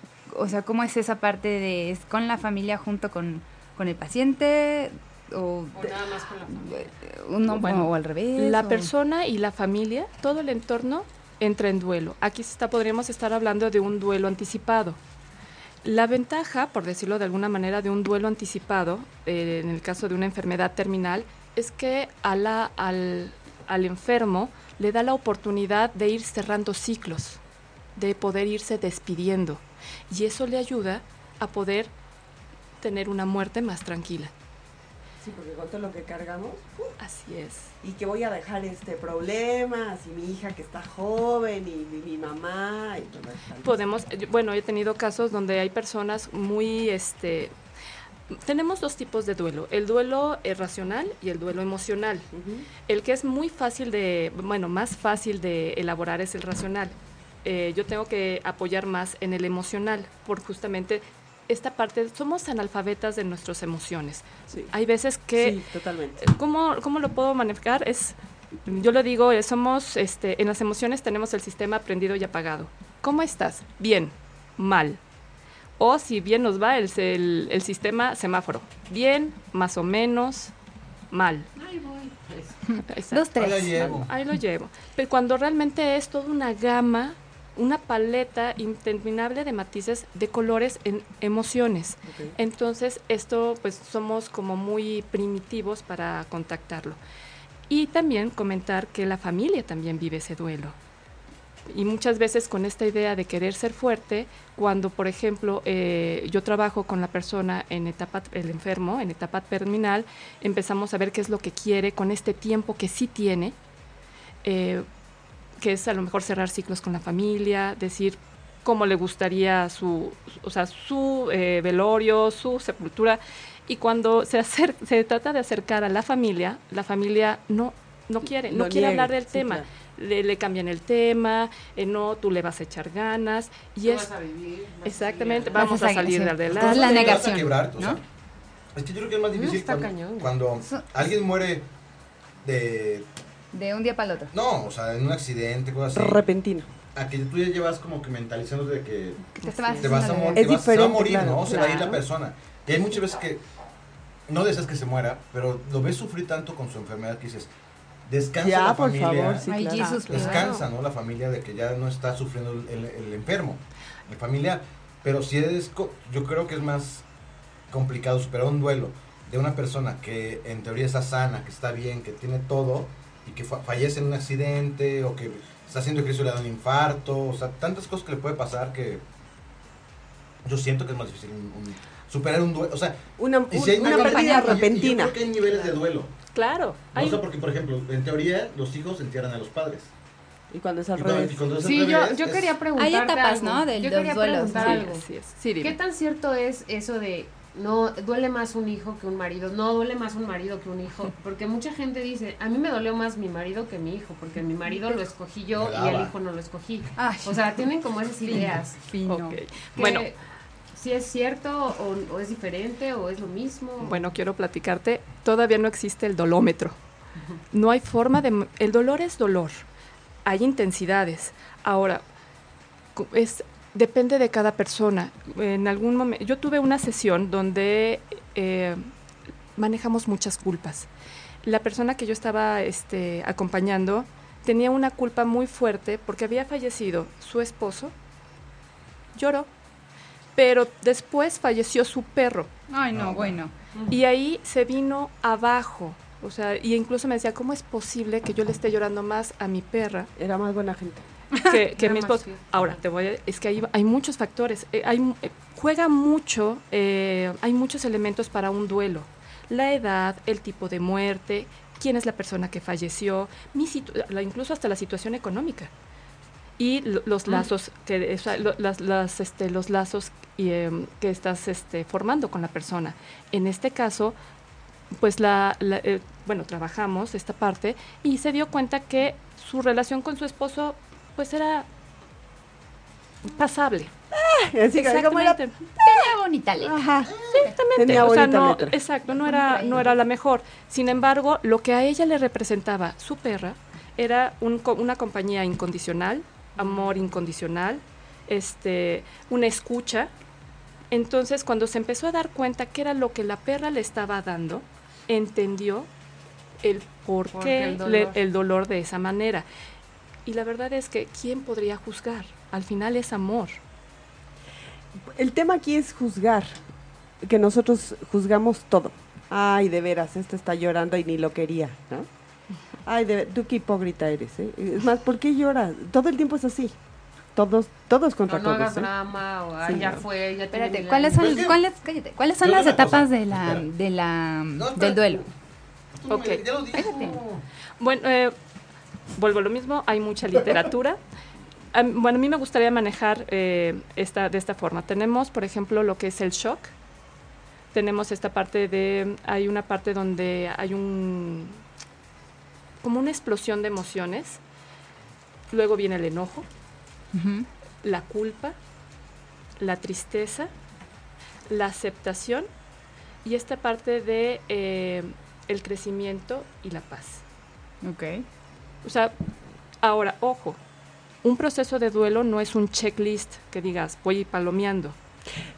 o sea, cómo es esa parte de es con la familia junto con, con el paciente? O, O nada más con la familia. eh, no, Bueno, o al revés. La o- persona y la familia, todo el entorno entra en duelo. Aquí se está, podríamos estar hablando de un duelo anticipado. La ventaja, por decirlo de alguna manera, de un duelo anticipado, eh, en el caso de una enfermedad terminal, es que a la- al, al enfermo le da la oportunidad de ir cerrando ciclos, de poder irse despidiendo. Y eso le ayuda a poder tener una muerte más tranquila. Sí, porque con todo lo que cargamos Así es. y que voy a dejar este problemas y mi hija que está joven y, mi- mi mamá y todo esto. podemos yo- bueno he tenido casos donde hay personas muy este tenemos dos tipos de duelo el duelo eh, racional y el duelo emocional Ujú. el que es muy fácil de bueno más fácil de elaborar es el racional Eh, yo tengo que apoyar más en el emocional por justamente esta parte, somos analfabetas de nuestras emociones. Hay veces que Sí, totalmente. ¿Cómo, cómo lo puedo manejar? Es, yo lo digo, eh, somos, este, en las emociones tenemos el sistema prendido y apagado. ¿Cómo estás? Bien, mal. O si bien nos va el, se- el- el sistema semáforo. Bien, más o menos, mal. Exacto. Dos, Ahí la tres. llevo. Ahí lo llevo. Pero cuando realmente es toda una gama, una paleta interminable de matices, de colores en emociones. Entonces, esto, pues somos como muy primitivos para contactarlo. Y también comentar que la familia también vive ese duelo. Y muchas veces con esta idea de querer ser fuerte, cuando, por ejemplo, eh, yo trabajo con la persona en etapa, el enfermo, en etapa terminal, empezamos a ver qué es lo que quiere con este tiempo que sí tiene, eh, que es a lo mejor cerrar ciclos con la familia, decir cómo le gustaría su, o sea, su eh, velorio, su sepultura. Y cuando se, acer- se trata de acercar a la familia, la familia no, no quiere, no Lo quiere niega, hablar del sí, tema. claro. Le, le cambian el tema, eh, no, tú le vas a echar ganas. Y es, exactamente, Vas a vamos a, salir, salir sí. de Esa es adelante. la Vas a negación, quebrar, o sea, ¿no? es que yo creo que es más No, difícil está cuando, cañón. cuando Eso- alguien muere de... De un día para el otro. No, o sea, en un accidente, cosas así. Repentino. a que tú ya llevas como que mentalizando de que Que te estabas te vas a, haciendo mor- de- te Es vas- se va a diferente, morir, claro, ¿no? Se va a ir la claro. persona. Y hay muchas veces que no deseas que se muera, pero lo ves sufrir tanto con su enfermedad que dices, descansa Ya, la por familia, favor, sí, Ay, claro. Jesús, Ah, claro. descansa, ¿no? La familia de que ya no está sufriendo el, el- el enfermo, la familia. Pero si es, co- yo creo que es más complicado superar un duelo de una persona que en teoría está sana, que está bien, que tiene todo y que fa- fallece en un accidente o que está haciendo ejercicio y le da un infarto, o sea, tantas cosas que le puede pasar que yo siento que es más difícil un- un- superar un duelo, o sea, Una, y un- si hay una niveles- y yo- pérdida y yo repentina. creo que hay niveles de duelo. Claro, No hay- sé, porque por ejemplo, en teoría los hijos entierran a los padres. Y cuando es al Y cuando- y revés. cuando es al Sí, yo, revés, yo es- quería preguntar. etapas, ¿no? Del- yo del quería duelo, preguntar sí, algo. así es. Sí, dime. ¿Qué tan cierto es eso de no duele más un hijo que un marido? No duele más un marido que un hijo, porque mucha gente dice, a mí me dolió más mi marido que mi hijo, porque mi marido lo escogí yo Me y daba. al hijo no lo escogí. Ay. O sea, tienen como esas ideas. Fino. Ok. que Bueno, si es cierto o, o es diferente o es lo mismo. Bueno, quiero platicarte, todavía no existe el dolómetro. No hay forma de... m- El dolor es dolor. Hay intensidades. Ahora, cu- es, depende de cada persona. En algún momento... Yo tuve una sesión donde eh, manejamos muchas culpas. La persona que yo estaba este, acompañando tenía una culpa muy fuerte porque había fallecido su esposo. Lloró. Pero después falleció su perro. Ay, no, bueno. Y ahí se vino abajo. O sea, y incluso me decía, ¿cómo es posible que yo le esté llorando más a mi perra Era más buena gente. que, que Nada mi más, esposo? sí. Ahora, te voy a, es que hay, hay muchos factores. eh, hay, eh, juega mucho, eh, hay muchos elementos para un duelo. La edad, el tipo de muerte, quién es la persona que falleció, mi situ- la- incluso hasta la situación económica. Y lo- los lazos, que, o sea, lo- las, las, este, los lazos y, em, que estás este, formando con la persona. En este caso, pues la, la, eh, bueno, trabajamos esta parte y se dio cuenta que su relación con su esposo pues era pasable. Así que, ¿cómo era? Exactamente. Tenía bonita letra. Ajá. Exactamente, Tenía o sea, bonita no, letra. exacto, no era, no era la mejor. Sin embargo, lo que a ella le representaba su perra era un co- una compañía incondicional, amor incondicional, este, una escucha. Entonces, cuando se empezó a dar cuenta que era lo que la perra le estaba dando, entendió el por Por qué qué el le- dolor. el dolor de esa manera. Y la verdad es que, ¿quién podría juzgar? Al final es amor. El tema aquí es juzgar, que nosotros juzgamos todo. Ay, de veras, este está llorando y ni lo quería, ¿no? Ay, de ver- tú qué hipócrita eres, ¿eh? Es más, ¿por qué lloras? Todo el tiempo es así. Todos, todos O contra no hagas todos. ¿eh? drama o ay, Sí, ya no. fue, ya tuve Espérate, mi ¿cuáles lana. son, Pues, ¿qué? ¿cuáles, cállate, ¿cuáles son Yo las tengo una etapas cosa. de la, Espera. de la, No, espera. del duelo? Tú me- Ok. Ya lo dijo. Bueno, eh, vuelvo a lo mismo, hay mucha literatura. A mí- bueno, a mí me gustaría manejar eh, esta, de esta forma. Tenemos, por ejemplo, lo que es el shock. Tenemos esta parte de, hay una parte donde hay un, como una explosión de emociones. Luego viene el enojo, Ujú. la culpa, la tristeza. la aceptación y esta parte de eh, el crecimiento y la paz. Ok. O sea, ahora, ojo, un proceso de duelo no es un checklist que digas voy a ir palomeando.